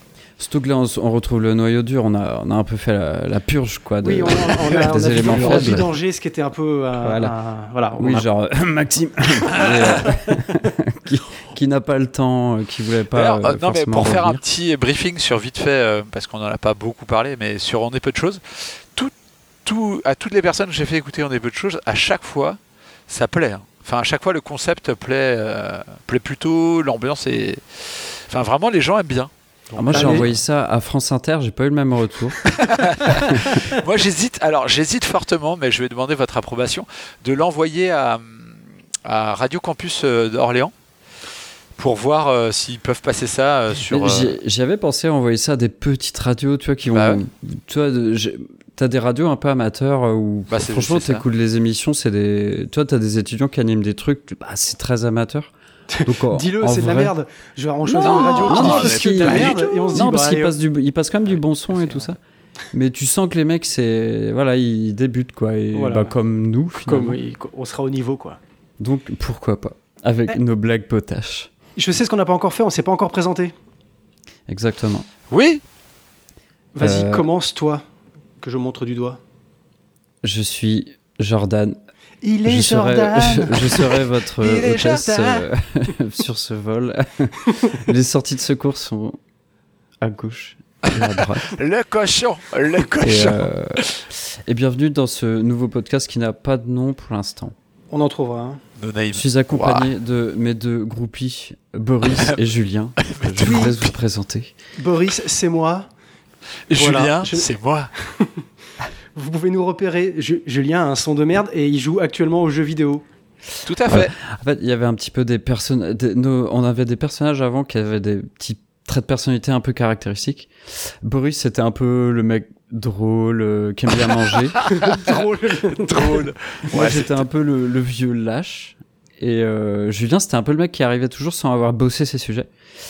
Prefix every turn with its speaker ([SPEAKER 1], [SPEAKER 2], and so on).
[SPEAKER 1] Surtout que là, on, s- on retrouve le noyau dur. On a, on a un peu fait la, la purge, quoi. De,
[SPEAKER 2] Oui, on a, on a, on
[SPEAKER 1] des
[SPEAKER 2] a
[SPEAKER 1] éléments
[SPEAKER 2] on a
[SPEAKER 1] faibles.
[SPEAKER 2] vidangé ce qui était un peu. euh,
[SPEAKER 1] Voilà.
[SPEAKER 2] un- voilà. on
[SPEAKER 1] Oui,
[SPEAKER 2] a-
[SPEAKER 1] genre euh, Maxime, Et, euh, qui, qui n'a pas le temps, euh, qui voulait pas.
[SPEAKER 3] D'ailleurs,
[SPEAKER 1] euh,
[SPEAKER 3] euh, non, mais
[SPEAKER 1] forcément
[SPEAKER 3] pour faire un
[SPEAKER 1] revenir.
[SPEAKER 3] petit briefing sur vite fait, euh, parce qu'on n'en a pas beaucoup parlé, mais sur On est peu de choses, tout, tout, à toutes les personnes que j'ai fait écouter On est peu de choses, à chaque fois, ça plaît. hein. Enfin, à chaque fois, le concept plaît, euh, plaît plutôt, l'ambiance est. Enfin, vraiment, les gens aiment bien.
[SPEAKER 1] Ah, moi, j'ai
[SPEAKER 2] Allez.
[SPEAKER 1] envoyé ça à France Inter, j'ai pas eu le même retour.
[SPEAKER 3] Moi, j'hésite. Alors, j'hésite fortement, mais je vais demander votre approbation de l'envoyer à, à Radio Campus euh, d'Orléans pour voir euh, s'ils peuvent passer ça euh, sur.
[SPEAKER 1] Mais
[SPEAKER 3] euh,
[SPEAKER 1] j'y- J'y avais pensé à envoyer ça à des petites radios, tu vois, qui vont.
[SPEAKER 3] Bah
[SPEAKER 1] Tu vois, de- j'ai- t'as des radios un peu amateurs euh, où
[SPEAKER 3] Bah, c'est-
[SPEAKER 1] franchement,
[SPEAKER 3] c'est ça.
[SPEAKER 1] t'écoutes les émissions, c'est des. Toi, t'as des étudiants qui animent des trucs, tu- bah, c'est très amateur. Donc, en-
[SPEAKER 2] Dis-le,
[SPEAKER 1] en
[SPEAKER 2] c'est de la
[SPEAKER 1] vrai-
[SPEAKER 2] merde. Genre, on choisit
[SPEAKER 1] Non,
[SPEAKER 2] une radio
[SPEAKER 1] non,
[SPEAKER 2] qui dit
[SPEAKER 1] non,
[SPEAKER 2] parce
[SPEAKER 1] mais
[SPEAKER 2] que de la
[SPEAKER 1] pas du
[SPEAKER 2] merde, et on se dit,
[SPEAKER 1] Non,
[SPEAKER 2] bah,
[SPEAKER 1] parce
[SPEAKER 2] allez,
[SPEAKER 1] qu'il passe, du, il passe quand même du bon son
[SPEAKER 2] c'est-
[SPEAKER 1] et tout ça. Mais tu sens que les mecs, c'est voilà, ils débutent quoi, et
[SPEAKER 2] Voilà.
[SPEAKER 1] bah, comme nous.
[SPEAKER 2] comme,
[SPEAKER 1] finalement.
[SPEAKER 2] oui, on sera au niveau, quoi.
[SPEAKER 1] Donc pourquoi pas avec
[SPEAKER 2] Eh.
[SPEAKER 1] nos blagues potaches.
[SPEAKER 2] Je sais ce qu'on n'a pas encore fait, on s'est pas encore présenté.
[SPEAKER 1] Exactement.
[SPEAKER 3] Oui.
[SPEAKER 2] Vas-y,
[SPEAKER 1] Euh,
[SPEAKER 2] commence toi, que je montre du doigt.
[SPEAKER 1] Je suis Jordan.
[SPEAKER 2] Il
[SPEAKER 1] je serai, je, je serai votre
[SPEAKER 2] Il est
[SPEAKER 1] hôtesse
[SPEAKER 2] Jordan.
[SPEAKER 1] euh, sur ce vol. Les sorties de secours sont à gauche et à droite.
[SPEAKER 3] Le cochon, le
[SPEAKER 1] et,
[SPEAKER 3] cochon.
[SPEAKER 1] euh, et bienvenue dans ce nouveau podcast qui n'a pas de nom pour l'instant.
[SPEAKER 2] On en trouvera. hein.
[SPEAKER 3] No name.
[SPEAKER 1] Je suis accompagné de mes deux groupies, Boris et Julien. Je vous laisse vous présenter.
[SPEAKER 2] Boris, c'est moi. Voilà.
[SPEAKER 3] Julien,
[SPEAKER 2] Je-
[SPEAKER 3] c'est moi.
[SPEAKER 2] Vous pouvez nous repérer. Ju- Julien a un son de merde et il joue actuellement aux jeux vidéo.
[SPEAKER 3] Tout à fait.
[SPEAKER 1] En fait, il y avait un petit peu des personnages. On avait des personnages avant qui avaient des petits traits de personnalité un peu caractéristiques. Boris, c'était un peu le mec drôle, euh, qui aime bien manger.
[SPEAKER 2] Drôle.
[SPEAKER 3] Drôle.
[SPEAKER 1] Moi,
[SPEAKER 3] Ouais,
[SPEAKER 1] j'étais un peu le, le vieux lâche. Et euh, Julien, c'était un peu le mec qui arrivait toujours sans avoir bossé ses sujets.